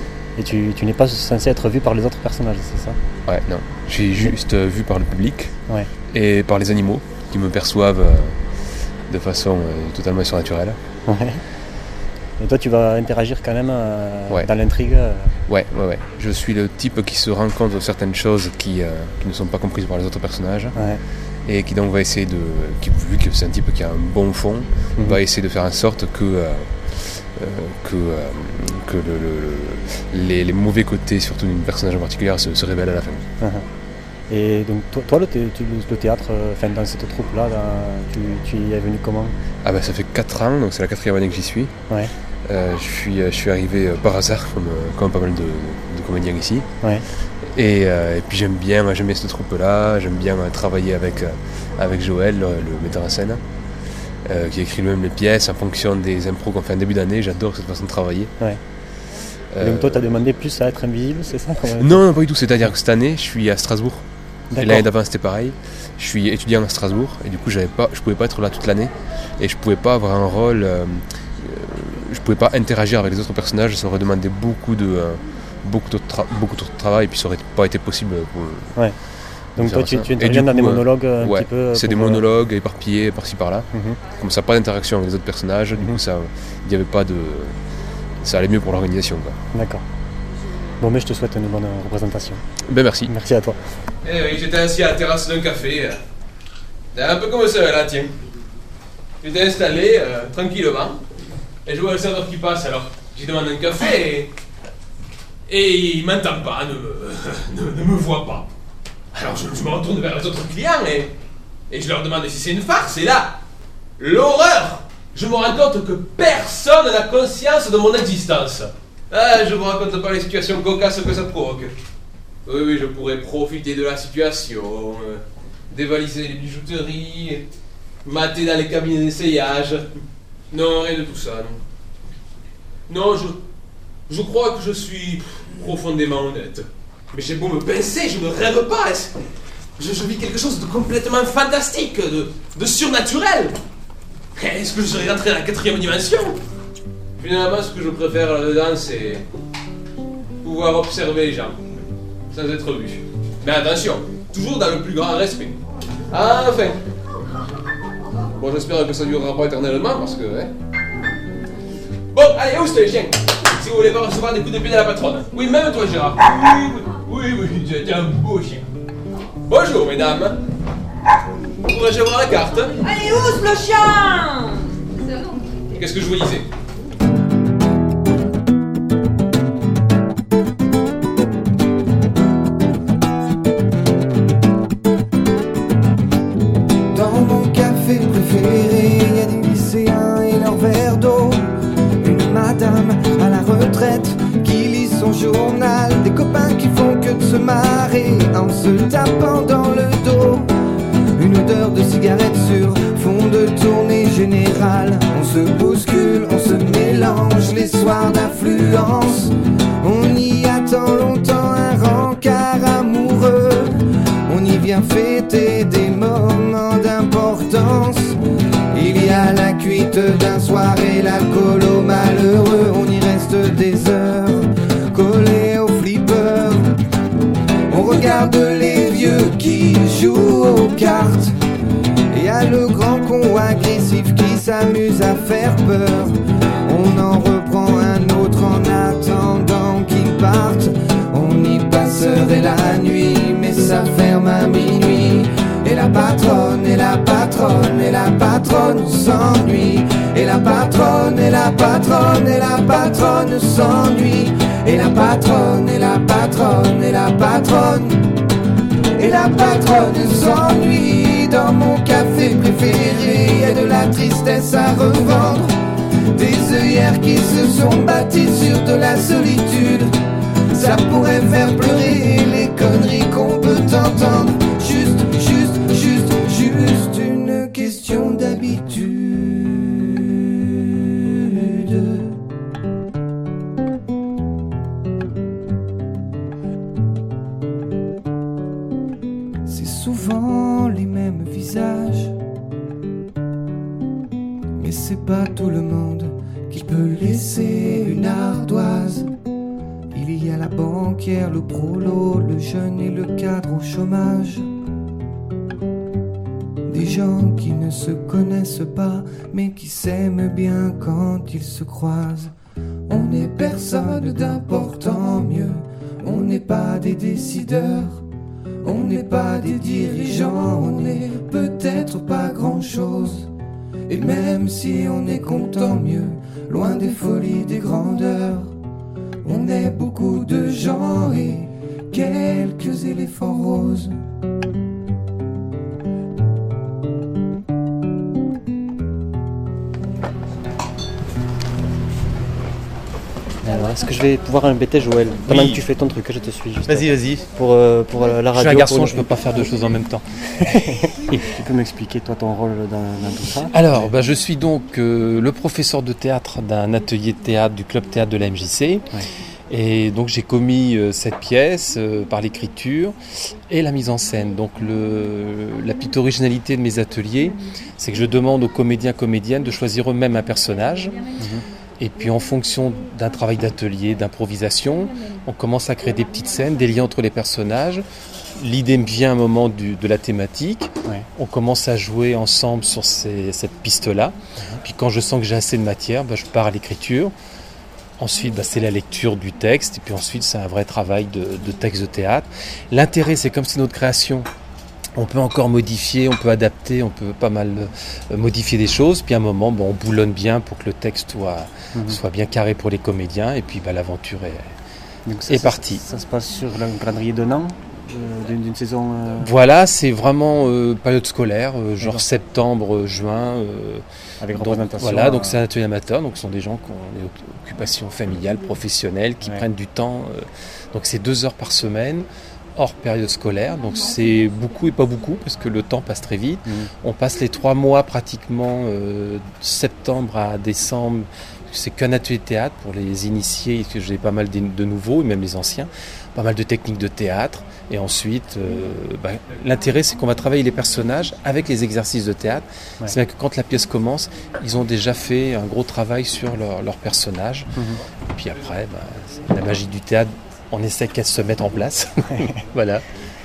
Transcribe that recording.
Et tu, tu n'es pas censé être vu par les autres personnages, c'est ça? Ouais, non. Je suis juste euh, vu par le public Ouais. et par les animaux qui me perçoivent euh, de façon euh, totalement surnaturelle. Ouais. Et toi, tu vas interagir quand même Ouais. dans l'intrigue Ouais, ouais, ouais. Je suis le type qui se rend compte de certaines choses qui, qui ne sont pas comprises par les autres personnages. Ouais. Et qui donc va essayer de. Qui, vu que c'est un type qui a un bon fond, Mhm. va essayer de faire en sorte que. euh, euh, que, euh, que le- le- le- les, les mauvais côtés, surtout d'une personnage en particulier, se, se révèlent à la fin. uh-huh. Et donc, toi, toi, le, thé- tu- le théâtre, enfin, dans cette troupe-là, tu, tu y es venu comment? Ah bah ça fait 4 ans, donc c'est la quatrième année que j'y suis. Ouais. Euh, je, suis, je suis arrivé par hasard, comme, comme pas mal de, de comédiens ici. Ouais. Et, euh, et puis j'aime bien, j'aime bien cette troupe-là, j'aime bien euh, travailler avec, euh, avec Joël, le, le metteur en scène, euh, qui écrit lui-même les pièces en fonction des impros qu'on fait en début d'année. J'adore cette façon de travailler. Ouais. Euh, Donc, toi, tu as demandé plus à être invisible, c'est ça non, non, pas du tout. C'est-à-dire que cette année, je suis à Strasbourg. Et l'année d'avant, c'était pareil. Je suis étudiant à Strasbourg et du coup, j'avais pas, je pouvais pas être là toute l'année et je pouvais pas avoir un rôle. euh, je pouvais pas interagir avec les autres personnages. Ça aurait demandé beaucoup de, beaucoup de, tra- beaucoup de travail et puis ça aurait pas été possible. Pour, Ouais. Donc, toi, tu, tu interviens dans des coup, euh, monologues un ouais, petit peu. C'est des euh, monologues éparpillés par-ci par-là. Mhm. Comme ça, pas d'interaction avec les autres personnages. Du coup, ça, il y avait pas de. Ça allait mieux pour l'organisation. quoi. D'accord. Bon, mais je te souhaite une bonne représentation. Ben merci. Merci à toi. Eh oui, j'étais assis à la terrasse d'un café. euh, Un peu comme ça, là, tiens. J'étais installé euh, tranquillement. Et je vois le serveur qui passe, alors j'ai demandé un café et. Et il m'entend pas, ne me, ne, me voit pas. Alors je, me retourne vers les autres clients et. Et je leur demande si c'est une farce. Et là, l'horreur Je me rends compte que personne n'a conscience de mon existence. Ah, je vous raconte pas les situations cocasses que ça provoque. Oui, oui, je pourrais profiter de la situation, euh, dévaliser les bijouteries, mater dans les cabinets d'essayage. Non, rien de tout ça. Non, je, je crois que je suis profondément honnête. Mais j'ai beau me pincer, je ne rêve pas. Je, vis quelque chose de complètement fantastique, de, surnaturel? Est-ce que je serais rentré dans la quatrième dimension? Finalement, ce que je préfère là-dedans, c'est pouvoir observer les gens sans être vu. Mais attention, toujours dans le plus grand respect. Enfin. Bon, j'espère que ça durera pas éternellement parce que. hein. Bon, allez, où c'est les chiens Si vous voulez pas recevoir des coups de pied de la patronne. Oui, même toi, Gérard. Oui, oui, oui, oui, tu un beau chien. Bonjour, mesdames. Pourrais-je avoir la carte? Allez, ouvre le chien Qu'est-ce que je vous disais? Des copains qui font que de se marrer en se tapant dans le dos. Une odeur de cigarette sur fond de tournée générale. On se bouscule, on se mélange les soirs d'affluence. On y attend longtemps un rencard amoureux. On y vient fêter des moments d'importance. Il y a la cuite d'un soir et l'alcool au malheureux. On y reste des heures regarde les vieux qui jouent aux cartes. Et a le grand con agressif qui s'amuse à faire peur. On en reprend un autre en attendant qu'il parte. On y passerait la nuit, mais ça ferme à minuit. Et la patronne, et la patronne, et la patronne s'ennuie. Et la patronne, et la patronne, et la patronne s'ennuie. Et la patronne, et la patronne, et la patronne. La patronne s'ennuie dans mon café préféré. Y a de la tristesse à revendre. Des œillères qui se sont bâties sur de la solitude. Ça pourrait faire pleurer souvent les mêmes visages. Mais c'est pas tout le monde qui peut laisser une ardoise. Il y a la banquière, le prolo, le jeune et le cadre au chômage. Des gens qui ne se connaissent pas, mais qui s'aiment bien quand ils se croisent. On n'est personne d'important mieux, on n'est pas des décideurs. On n'est pas des dirigeants, on n'est peut-être pas grand-chose. Et même si on est content mieux, loin des folies des grandeurs, on est beaucoup de gens et quelques éléphants roses. Est-ce que je vais pouvoir embêter Joël? Pendant que tu fais ton truc, je te suis juste. Vas-y, vas-y. Pour, euh, pour la, la radio. Je suis un garçon, je peux pas faire deux choses en même temps. tu peux m'expliquer toi ton rôle dans, dans tout ça? Alors, bah, je suis donc euh, le professeur de théâtre d'un atelier de théâtre du club théâtre de la MJC. Et donc j'ai commis euh, cette pièce euh, par l'écriture et la mise en scène. Donc le, la petite originalité de mes ateliers, c'est que je demande aux comédiens comédiennes de choisir eux-mêmes un personnage. Et puis en fonction d'un travail d'atelier, d'improvisation, on commence à créer des petites scènes, des liens entre les personnages. L'idée me vient à un moment du- de la thématique. On commence à jouer ensemble sur ces- cette piste-là. Puis quand je sens que j'ai assez de matière, bah, je pars à l'écriture. Ensuite, bah, c'est la lecture du texte. Et puis ensuite, c'est un vrai travail de, de texte de théâtre. L'intérêt, c'est comme c'est notre création. On peut encore modifier, on peut adapter, on peut pas mal euh, modifier des choses. Puis à un moment, bon, on boulonne bien pour que le texte soit, Mhm. soit bien carré pour les comédiens. Et puis bah, l'aventure est, Donc ça, est ça- partie. Ça, se passe sur le calendrier d'un an euh, d'une saison euh, Voilà, c'est vraiment euh, période scolaire, genre septembre, juin. Avec donc, représentation, Voilà, donc c'est un atelier amateur, donc ce sont des gens qui ont des occupations familiales, professionnelles, qui Ouais. prennent du temps. donc c'est deux heures par semaine, hors période scolaire. Donc c'est beaucoup et pas beaucoup, parce que le temps passe très vite. Mhm. On passe les trois mois pratiquement, euh, septembre à décembre. C'est qu'un atelier de théâtre pour les initiés, que j'ai pas mal de de nouveaux, et même les anciens, pas mal de techniques de théâtre. Et ensuite, euh, bah, l'intérêt, c'est qu'on va travailler les personnages avec les exercices de théâtre. Ouais. C'est bien que quand la pièce commence, ils ont déjà fait un gros travail sur leur, leur personnage. Et puis après, bah, la magie du théâtre, on essaie qu'elle se mette en place. voilà.